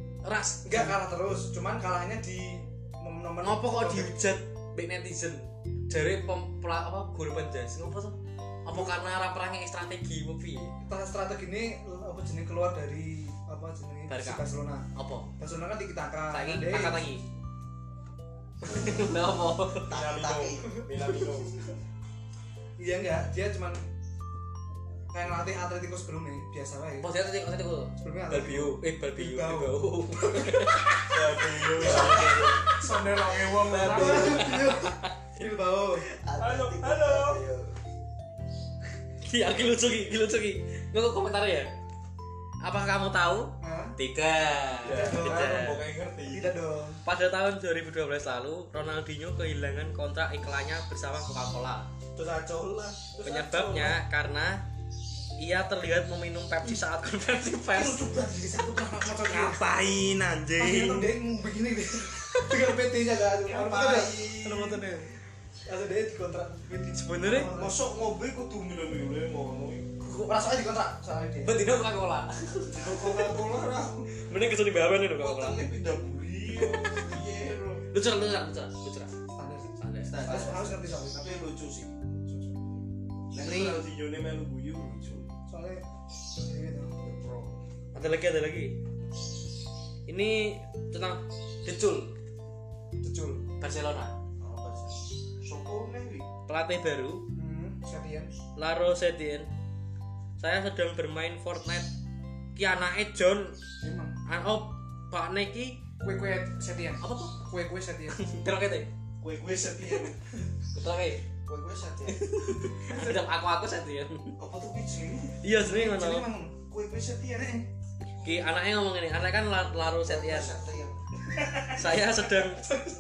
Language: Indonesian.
ras Enggak kalah terus, cuman kalahnya di mom- nomor ngopo kok dihujat mbek netizen dari pem pela- apa guru penjelas ngopo to apa karena ra perangnya strategi apa piye strategi ini apa jenis keluar dari apa apa jenenge Barca. si Barcelona Apa? Barcelona kan tiki taka Saiki Dek. angkat lagi. Lah apa? Taki-taki. Minamino. iya enggak dia cuman kayak ngelatih Atletico sebelumnya biasa wae Apa sih tadi kok tadi kok? sebelumnya Atletico Balbio, eh Balbio, Bilbao. Bilbao. Sondel lange wong Bilbao Halo, halo. Ki, aku lucu ki, ki lucu ki. Nggak komentar ya. Apa kamu tahu? Hah? Tidak. Ya, Tidak. orang mau kayak ngerti. tidak dong Pada tahun 2012 lalu, Ronaldinho kehilangan kontrak iklannya bersama Coca-Cola. Terus acol lah. Terus Penyebabnya karena ia terlihat meminum Pepsi saat konversi pers. acol. ngapain Akhirnya tuh anjing? dia begini deh tinggal PT nya gak Ngapain? Kenapa tuh Lalu dia dikontrak PT Sebenarnya Masuk ngombe kudu minum-minum ngono. Rasanya dikontrak soalnya dia Bendino Coca-Cola. Coca-Cola ra. Mending kesini bahan ini Coca-Cola. Potongnya pindah buri. yo. Piye, bro. Lucu, lucu, lucu, lucu. Standar sih. Santai. Harus harus ngerti soalnya Tapi lucu sih. Ini Ronaldinho ini melu guyu lucu. Soalnya ini tuh Pro. ada lagi, ada lagi. Ini tentang Decul Jejul Barcelona. Sopo neh iki? Pelatih baru Hmm, Setian Laro Setien. Saya sedang bermain Fortnite. Ki anake John Emang Anop Pak Neki Kue-kue Setian apa tuh? Kue-kue Setian Terokete. Kue-kue setia. Terokete. Gue gue saja. Sedang aku aku Setien. Apa tuh kuwi jenenge? Iya sering Jadi ngono. emang Kue-kue setia nih. Ki anaknya ngomong ini, anaknya kan la- Laro Setien. Satria. Saya sedang